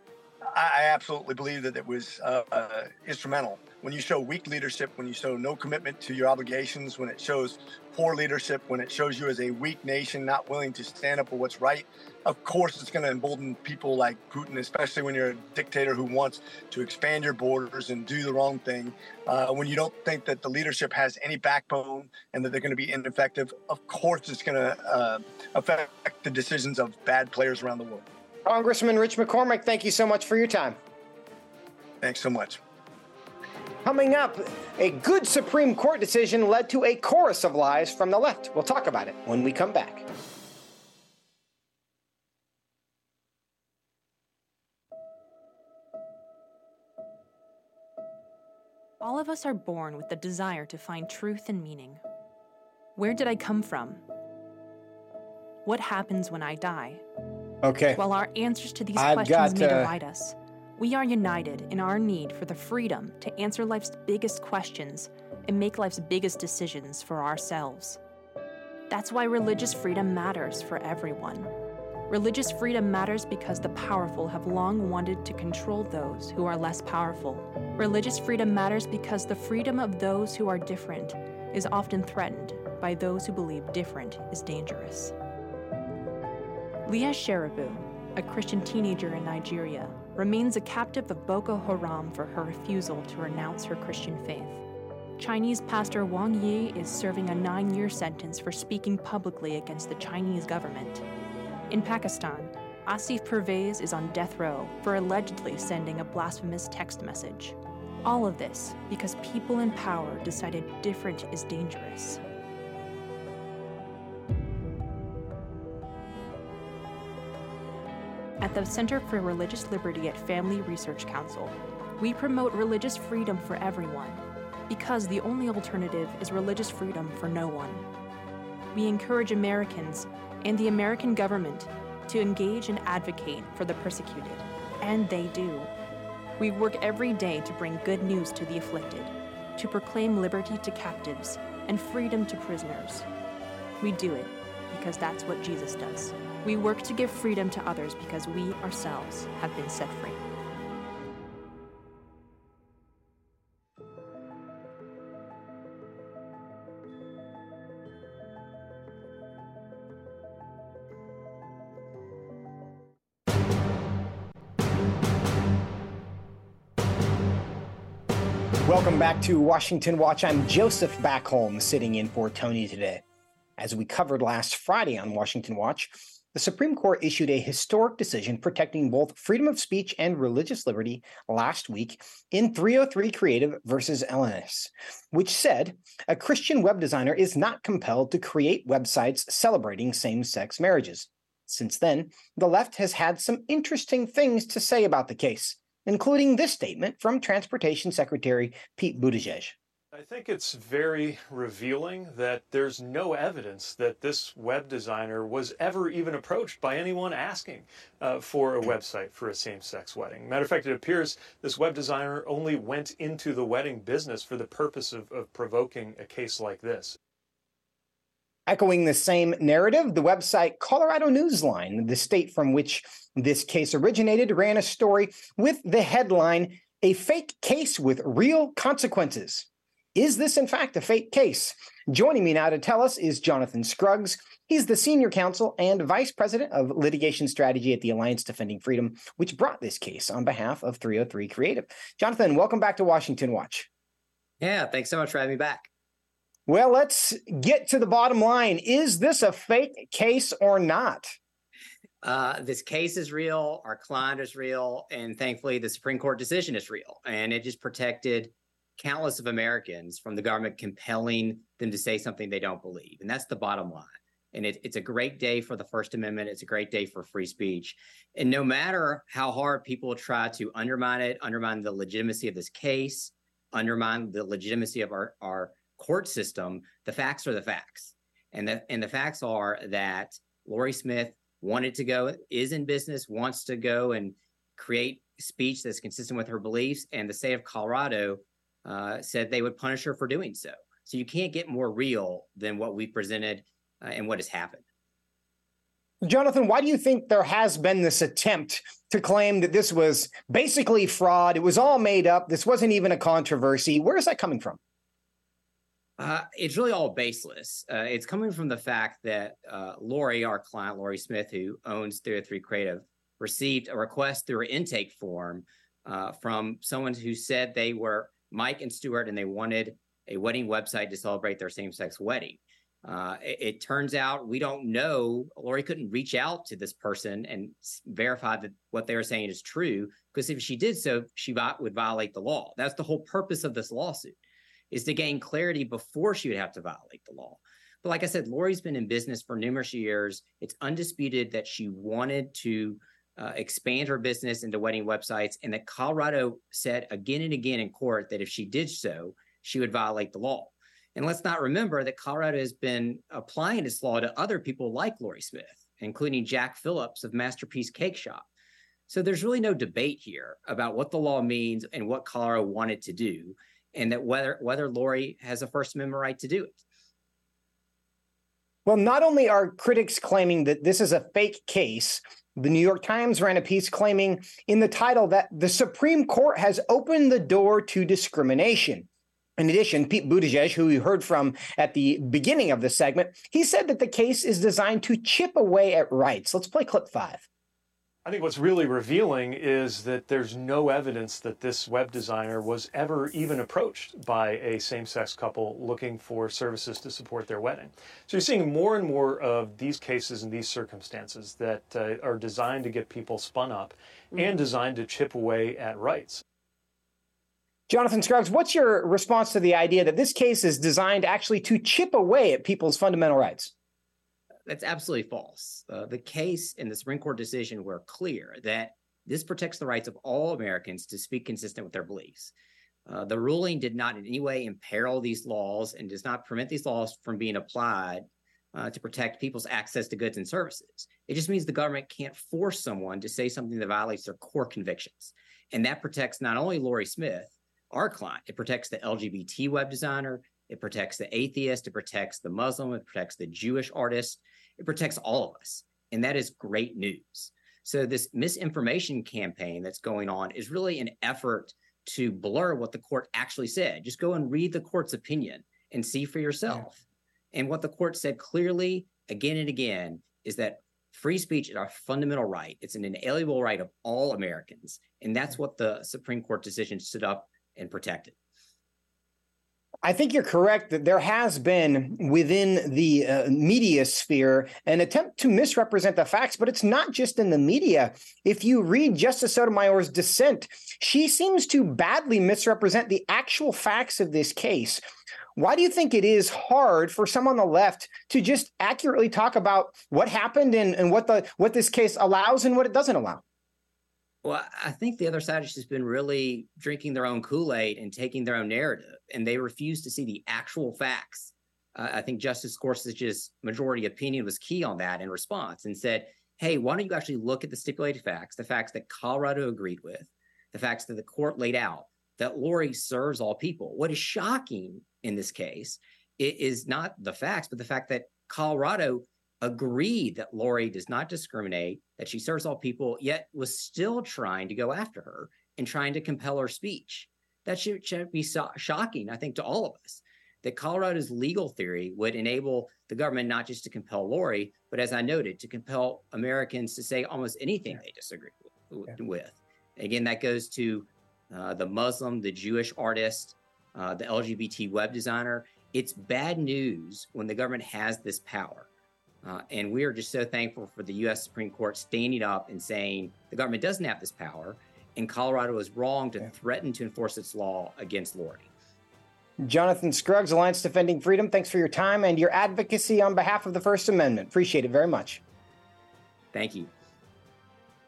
I absolutely believe that it was uh, uh, instrumental. When you show weak leadership, when you show no commitment to your obligations, when it shows poor leadership, when it shows you as a weak nation not willing to stand up for what's right, of course it's going to embolden people like Putin, especially when you're a dictator who wants to expand your borders and do the wrong thing. Uh, when you don't think that the leadership has any backbone and that they're going to be ineffective, of course it's going to uh, affect the decisions of bad players around the world. Congressman Rich McCormick, thank you so much for your time. Thanks so much. Coming up, a good Supreme Court decision led to a chorus of lies from the left. We'll talk about it when we come back. All of us are born with the desire to find truth and meaning. Where did I come from? What happens when I die? Okay. While our answers to these I've questions got, may uh, divide us, we are united in our need for the freedom to answer life's biggest questions and make life's biggest decisions for ourselves. That's why religious freedom matters for everyone. Religious freedom matters because the powerful have long wanted to control those who are less powerful. Religious freedom matters because the freedom of those who are different is often threatened by those who believe different is dangerous. Leah Sharibu, a Christian teenager in Nigeria, remains a captive of Boko Haram for her refusal to renounce her Christian faith. Chinese pastor Wang Yi is serving a nine year sentence for speaking publicly against the Chinese government. In Pakistan, Asif Pervez is on death row for allegedly sending a blasphemous text message. All of this because people in power decided different is dangerous. At the Center for Religious Liberty at Family Research Council, we promote religious freedom for everyone because the only alternative is religious freedom for no one. We encourage Americans and the American government to engage and advocate for the persecuted, and they do. We work every day to bring good news to the afflicted, to proclaim liberty to captives and freedom to prisoners. We do it because that's what Jesus does. We work to give freedom to others because we ourselves have been set free. Welcome back to Washington Watch. I'm Joseph Backholm, sitting in for Tony today. As we covered last Friday on Washington Watch, the Supreme Court issued a historic decision protecting both freedom of speech and religious liberty last week in 303 Creative versus Elenis, which said a Christian web designer is not compelled to create websites celebrating same sex marriages. Since then, the left has had some interesting things to say about the case, including this statement from Transportation Secretary Pete Buttigieg. I think it's very revealing that there's no evidence that this web designer was ever even approached by anyone asking uh, for a website for a same sex wedding. Matter of fact, it appears this web designer only went into the wedding business for the purpose of, of provoking a case like this. Echoing the same narrative, the website Colorado Newsline, the state from which this case originated, ran a story with the headline A Fake Case with Real Consequences. Is this, in fact, a fake case? Joining me now to tell us is Jonathan Scruggs. He's the senior counsel and vice president of litigation strategy at the Alliance Defending Freedom, which brought this case on behalf of 303 Creative. Jonathan, welcome back to Washington Watch. Yeah, thanks so much for having me back. Well, let's get to the bottom line. Is this a fake case or not? Uh, this case is real. Our client is real. And thankfully, the Supreme Court decision is real. And it just protected countless of Americans from the government compelling them to say something they don't believe. And that's the bottom line. And it, it's a great day for the First Amendment. It's a great day for free speech. And no matter how hard people try to undermine it, undermine the legitimacy of this case, undermine the legitimacy of our, our court system, the facts are the facts. And the, and the facts are that Lorie Smith wanted to go, is in business, wants to go and create speech that's consistent with her beliefs. And the state of Colorado uh, said they would punish her for doing so. So you can't get more real than what we presented uh, and what has happened. Jonathan, why do you think there has been this attempt to claim that this was basically fraud? It was all made up. This wasn't even a controversy. Where is that coming from? Uh, it's really all baseless. Uh, it's coming from the fact that uh, Lorie, our client, Lorie Smith, who owns 303 Creative, received a request through an intake form uh, from someone who said they were Mike and Stuart and they wanted a wedding website to celebrate their same sex wedding. Uh, it, it, turns out we don't know. Lorie couldn't reach out to this person and verify that what they were saying is true, because if she did so, she would violate the law. That's the whole purpose of this lawsuit, is to gain clarity before she would have to violate the law. But like I said, Lorie's been in business for numerous years. It's undisputed that she wanted to uh, expand her business into wedding websites, and that Colorado said again and again in court that if she did so, she would violate the law. And let's not remember that Colorado has been applying this law to other people like Lorie Smith, including Jack Phillips of Masterpiece Cake Shop. So there's really no debate here about what the law means and what Colorado wanted to do, and that whether whether Lorie has a First Amendment right to do it. Well, not only are critics claiming that this is a fake case, the New York Times ran a piece claiming in the title that the Supreme Court has opened the door to discrimination. In addition, Pete Buttigieg, who we heard from at the beginning of the segment, he said that the case is designed to chip away at rights. Let's play clip five. I think what's really revealing is that there's no evidence that this web designer was ever even approached by a same sex couple looking for services to support their wedding. So you're seeing more and more of these cases and these circumstances that uh, are designed to get people spun up mm-hmm. and designed to chip away at rights. Jonathan Scruggs, what's your response to the idea that this case is designed actually to chip away at people's fundamental rights? That's absolutely false. Uh, the case and the Supreme Court decision were clear that this protects the rights of all Americans to speak consistent with their beliefs. Uh, the ruling did not in any way imperil these laws and does not permit these laws from being applied uh, to protect people's access to goods and services. It just means the government can't force someone to say something that violates their core convictions. And that protects not only Lorie Smith, our client, it protects the LGBT web designer, it protects the atheist, it protects the Muslim, it protects the Jewish artist, it protects all of us. And that is great news. So, this misinformation campaign that's going on is really an effort to blur what the court actually said. Just go and read the court's opinion and see for yourself. Yeah. And what the court said clearly again and again is that free speech is our fundamental right. It's an inalienable right of all Americans. And that's what the Supreme Court decision stood up and protected. I think you're correct that there has been within the uh, media sphere an attempt to misrepresent the facts, but it's not just in the media. If you read Justice Sotomayor's dissent, she seems to badly misrepresent the actual facts of this case. Why do you think it is hard for some on the left to just accurately talk about what happened and, and what the what this case allows and what it doesn't allow? Well, I think the other side has just been really drinking their own Kool Aid and taking their own narrative, and they refuse to see the actual facts. Uh, I think Justice Gorsuch's majority opinion was key on that in response and said, hey, why don't you actually look at the stipulated facts, the facts that Colorado agreed with, the facts that the court laid out, that Lorie serves all people. What is shocking in this case is not the facts, but the fact that Colorado agreed that Lorie does not discriminate, that she serves all people, yet was still trying to go after her and trying to compel her speech. That should, should be so- shocking, I think, to all of us. That Colorado's legal theory would enable the government not just to compel Lorie, but as I noted, to compel Americans to say almost anything yeah. they disagree with. Yeah. with. Again, that goes to uh, the Muslim, the Jewish artist, uh, the LGBT web designer. It's bad news when the government has this power. Uh, and we are just so thankful for the U.S. Supreme Court standing up and saying the government doesn't have this power, and Colorado is wrong to threaten to enforce its law against Lorie. Jonathan Scruggs, Alliance Defending Freedom, thanks for your time and your advocacy on behalf of the First Amendment. Appreciate it very much. Thank you.